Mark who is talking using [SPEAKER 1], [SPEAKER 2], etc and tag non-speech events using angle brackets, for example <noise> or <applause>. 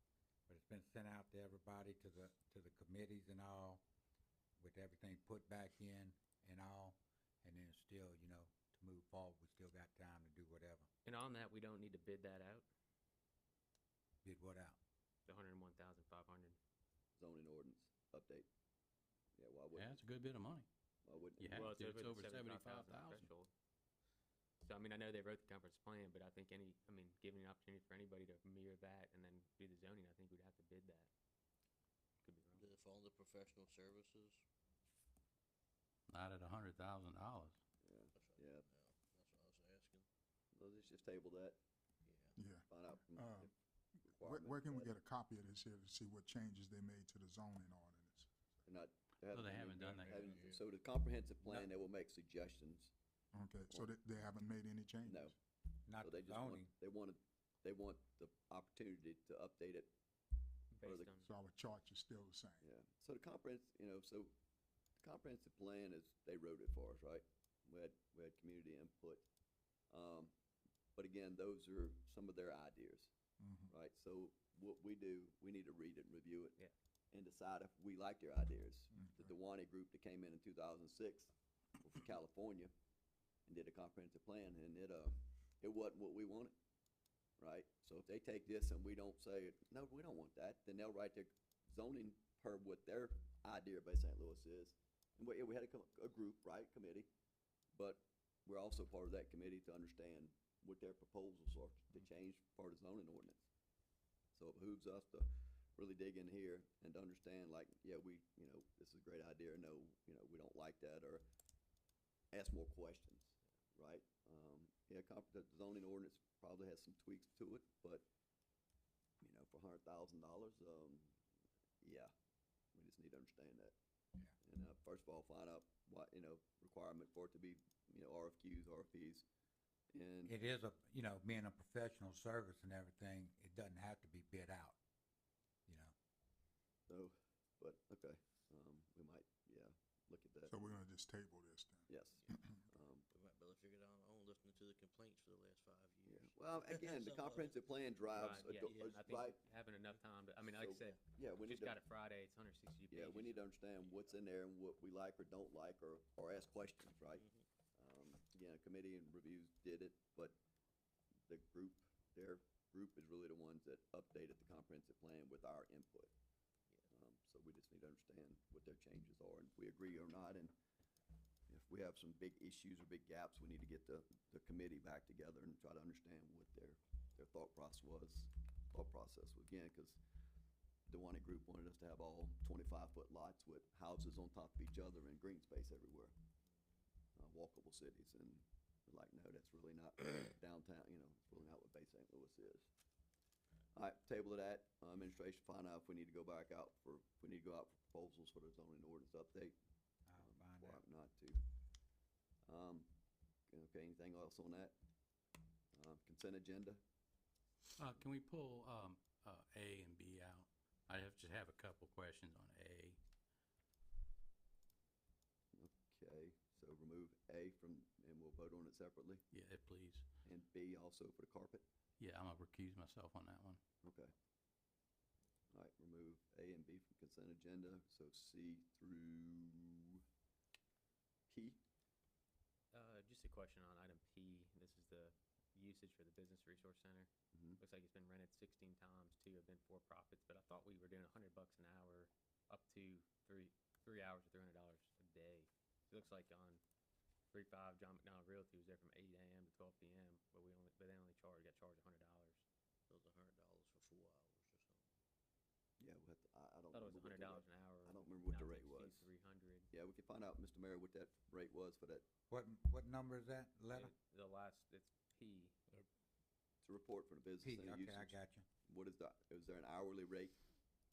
[SPEAKER 1] but it's been sent out to everybody, to the, to the committees and all, with everything put back in and all. And then still, you know, to move forward, we still got time to do whatever,
[SPEAKER 2] And on that, we don't need to bid that out,
[SPEAKER 1] bid what out.
[SPEAKER 2] the hundred and one thousand five hundred.
[SPEAKER 3] zoning ordinance update. Yeah, why
[SPEAKER 4] Yeah,
[SPEAKER 3] wouldn't,
[SPEAKER 4] it's a good bit of money.
[SPEAKER 3] why wouldn't?
[SPEAKER 4] You have
[SPEAKER 2] Well,
[SPEAKER 4] to, it's
[SPEAKER 2] over
[SPEAKER 4] over
[SPEAKER 2] the
[SPEAKER 4] seventy-five
[SPEAKER 2] 75,000
[SPEAKER 4] thousand.
[SPEAKER 2] threshold. So, I mean, I know they wrote the conference plan, but I think any, I mean, giving an opportunity for anybody to mirror that and then do the zoning, I think we'd have to bid that. Could be wrong.
[SPEAKER 5] If all the professional services.
[SPEAKER 4] Not at a hundred thousand dollars.
[SPEAKER 5] Yeah,
[SPEAKER 3] Yeah,
[SPEAKER 5] that's what I was asking.
[SPEAKER 3] let's just- just table that,
[SPEAKER 5] Yeah.
[SPEAKER 6] Yeah.
[SPEAKER 3] find out. from-
[SPEAKER 6] Uh,
[SPEAKER 3] if
[SPEAKER 6] Where, where
[SPEAKER 3] requirements
[SPEAKER 6] can we
[SPEAKER 3] that
[SPEAKER 6] get a copy of this here to see what changes they made to the zoning ordinance?
[SPEAKER 3] They're not.
[SPEAKER 4] So they haven't done that. yet.
[SPEAKER 3] haven't- So the comprehensive plan, they will make suggestions.
[SPEAKER 6] Okay, so they, they haven't made any changes?
[SPEAKER 3] No.
[SPEAKER 1] Not
[SPEAKER 3] So
[SPEAKER 1] the
[SPEAKER 3] they just want,
[SPEAKER 1] zoning,
[SPEAKER 3] they want, to- they want the opportunity to update it, Or
[SPEAKER 2] Based
[SPEAKER 3] the-
[SPEAKER 2] on,
[SPEAKER 6] So our charts is still the same?
[SPEAKER 3] yeah. So the comprehensive, you know, so the comprehensive plan is, they wrote it for us, right? We had, we had community input. Um, But again, those are some of their ideas.
[SPEAKER 6] Mhm.
[SPEAKER 3] right? So what we do, we need to read it and review it.
[SPEAKER 2] Yeah.
[SPEAKER 3] And decide if we like their ideas. The
[SPEAKER 6] Okay.
[SPEAKER 3] Dewaney group that came in in two thousand and six from California and did a comprehensive plan and it, uh, it wasn't what we wanted, right? So if they take this and we don't say, no, we don't want that, then they'll write their zoning per what their idea by St. Louis is. And we, we had a, co- a group, right, committee, but we're also part of that committee to understand what their proposals are to change part of zoning ordinance. So it behooves us to really dig in here and to understand like, yeah, we, you know, this is a great idea, or no, you know, we don't like that, or ask more questions, right? Um, yeah, comp, the zoning ordinance probably has some tweaks to it, but, you know, for a hundred thousand dollars, um, yeah, we just need to understand that. Yeah. And, uh, first of all, find out what, you know, requirement for it to be, you know, RFQs, RFPs, and.
[SPEAKER 1] it is a, you know, being a professional service and everything, it doesn't have to be bid out, you know.
[SPEAKER 3] So, but, okay, um, we might, yeah, look at that,
[SPEAKER 6] So we're gonna just table this then? <clears throat>
[SPEAKER 3] yes. Um,
[SPEAKER 5] Well, if you're going on listening to the complaints for the last five
[SPEAKER 3] yeah.
[SPEAKER 5] years.
[SPEAKER 3] Well, again, the
[SPEAKER 5] So, uh,
[SPEAKER 3] comprehensive plan drives,
[SPEAKER 2] Right,
[SPEAKER 3] a
[SPEAKER 2] yeah,
[SPEAKER 3] do-
[SPEAKER 5] yeah,
[SPEAKER 3] a-
[SPEAKER 2] I
[SPEAKER 3] right,
[SPEAKER 2] think having enough time, to I mean, like I
[SPEAKER 3] So,
[SPEAKER 2] said,
[SPEAKER 3] yeah, we
[SPEAKER 2] we
[SPEAKER 3] need
[SPEAKER 2] just
[SPEAKER 3] to,
[SPEAKER 2] got it Friday, it's hundred sixty pages.
[SPEAKER 3] yeah, we need to understand what's in there and what we like or don't like, or, or ask questions, right? Um, again, a committee and reviews did it, but the group, their group is really the ones that updated the comprehensive plan with our input. Um, so we just need to understand what their changes are, and if we agree or not, and if we have some big issues or big gaps, we need to get the, the committee back together and try to understand what their, their thought process was, thought process was, again, cause Dewaney Group wanted us to have all twenty-five foot lots with houses on top of each other and green space everywhere. Uh, walkable cities, and we're like, no, that's really not downtown, you know, it's really not what Bay St. Louis is. Alright, table of that, uh, administration find out if we need to go back out for, if we need to go out for proposals for the zoning ordinance update,
[SPEAKER 1] I'll
[SPEAKER 3] um,
[SPEAKER 1] find
[SPEAKER 3] why
[SPEAKER 1] out.
[SPEAKER 3] Not to. Um, okay, anything else on that? Um, consent agenda,
[SPEAKER 4] Uh, can we pull, um, uh, A and B out? I have, just have a couple questions on A.
[SPEAKER 3] okay, so remove A from, and we'll vote on it separately,
[SPEAKER 4] Yeah, if please.
[SPEAKER 3] and B also for the carpet,
[SPEAKER 4] Yeah, I'm gonna recuse myself on that one.
[SPEAKER 3] okay. Alright, remove A and B from consent agenda, so C through P,
[SPEAKER 2] Uh, just a question on item P, this is the usage for the Business Resource Center.
[SPEAKER 3] Mhm.
[SPEAKER 2] Looks like it's been rented sixteen times, two have been for profits, but I thought we were doing a hundred bucks an hour up to three, three hours or three hundred dollars a day. So It looks like on three five, John McDonald Realty was there from eight AM to twelve PM, but we only, but they only charged, got charged a hundred dollars.
[SPEAKER 5] It was a hundred dollars for four hours or something.
[SPEAKER 3] yeah, we have to, I, I don't.
[SPEAKER 2] Thought it was a
[SPEAKER 3] remember what
[SPEAKER 2] hundred
[SPEAKER 3] the
[SPEAKER 2] dollars
[SPEAKER 3] rate-
[SPEAKER 2] an hour.
[SPEAKER 3] I don't remember what the rate was,
[SPEAKER 2] Three hundred.
[SPEAKER 3] yeah, we could find out, Mr. Mayor, what that rate was for that,
[SPEAKER 1] What, what number is that letter?
[SPEAKER 2] The last, it's P,
[SPEAKER 3] to report for the business
[SPEAKER 1] P,
[SPEAKER 3] center usage.
[SPEAKER 1] okay, I got you.
[SPEAKER 3] What is the, is there an hourly rate?